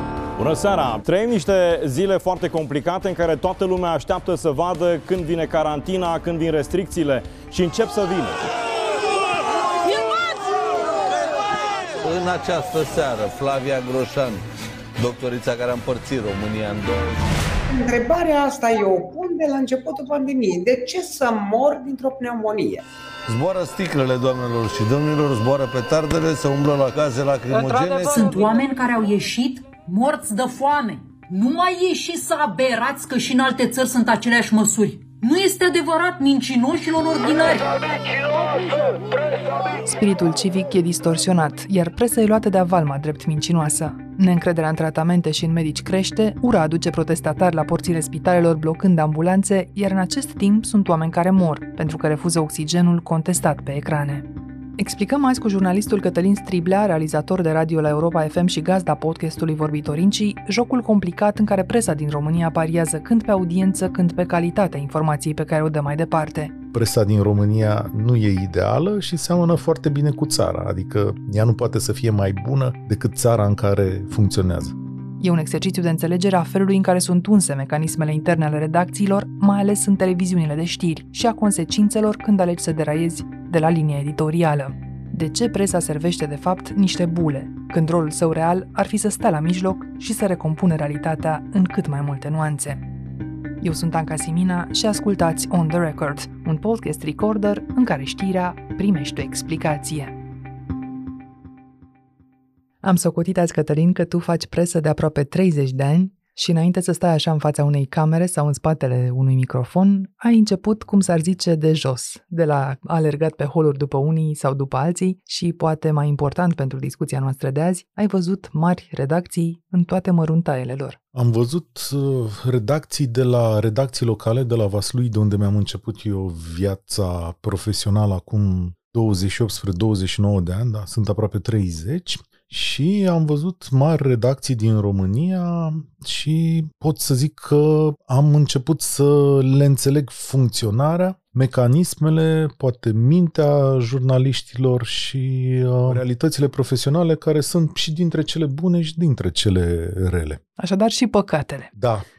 Bună seara! Trăim niște zile foarte complicate în care toată lumea așteaptă să vadă când vine carantina, când vin restricțiile și încep să vină. În această seară, Flavia Groșan, doctorița care a împărțit România în două Întrebarea asta eu o pun de la începutul pandemiei. De ce să mor dintr-o pneumonie? Zboară sticlele, doamnelor și domnilor, zboară petardele, se umblă la gaze lacrimogene. Sunt oameni care au ieșit morți de foame. Nu mai ieși să aberați că și în alte țări sunt aceleași măsuri. Nu este adevărat mincinoșilor ordinari. Spiritul civic e distorsionat, iar presa e luată de avalma drept mincinoasă. Neîncrederea în tratamente și în medici crește, ura aduce protestatari la porțile spitalelor blocând ambulanțe, iar în acest timp sunt oameni care mor, pentru că refuză oxigenul contestat pe ecrane. Explicăm azi cu jurnalistul Cătălin Striblea, realizator de radio la Europa FM și gazda podcastului Vorbitorinci, jocul complicat în care presa din România pariază când pe audiență, când pe calitatea informației pe care o dă mai departe. Presa din România nu e ideală și seamănă foarte bine cu țara, adică ea nu poate să fie mai bună decât țara în care funcționează. E un exercițiu de înțelegere a felului în care sunt unse mecanismele interne ale redacțiilor, mai ales în televiziunile de știri, și a consecințelor când alegi să deraiezi de la linia editorială. De ce presa servește de fapt niște bule, când rolul său real ar fi să stea la mijloc și să recompune realitatea în cât mai multe nuanțe? Eu sunt Anca Simina și ascultați On The Record, un podcast recorder în care știrea primește o explicație. Am socotit azi, Cătălin, că tu faci presă de aproape 30 de ani și înainte să stai așa în fața unei camere sau în spatele unui microfon, ai început, cum s-ar zice, de jos, de la alergat pe holuri după unii sau după alții și, poate mai important pentru discuția noastră de azi, ai văzut mari redacții în toate măruntaiele lor. Am văzut uh, redacții de la redacții locale, de la Vaslui, de unde mi-am început eu viața profesională acum 28 spre 29 de ani, da, sunt aproape 30 și am văzut mari redacții din România și pot să zic că am început să le înțeleg funcționarea, mecanismele, poate mintea jurnaliștilor și uh, realitățile profesionale care sunt și dintre cele bune și dintre cele rele. Așadar și păcatele. Da,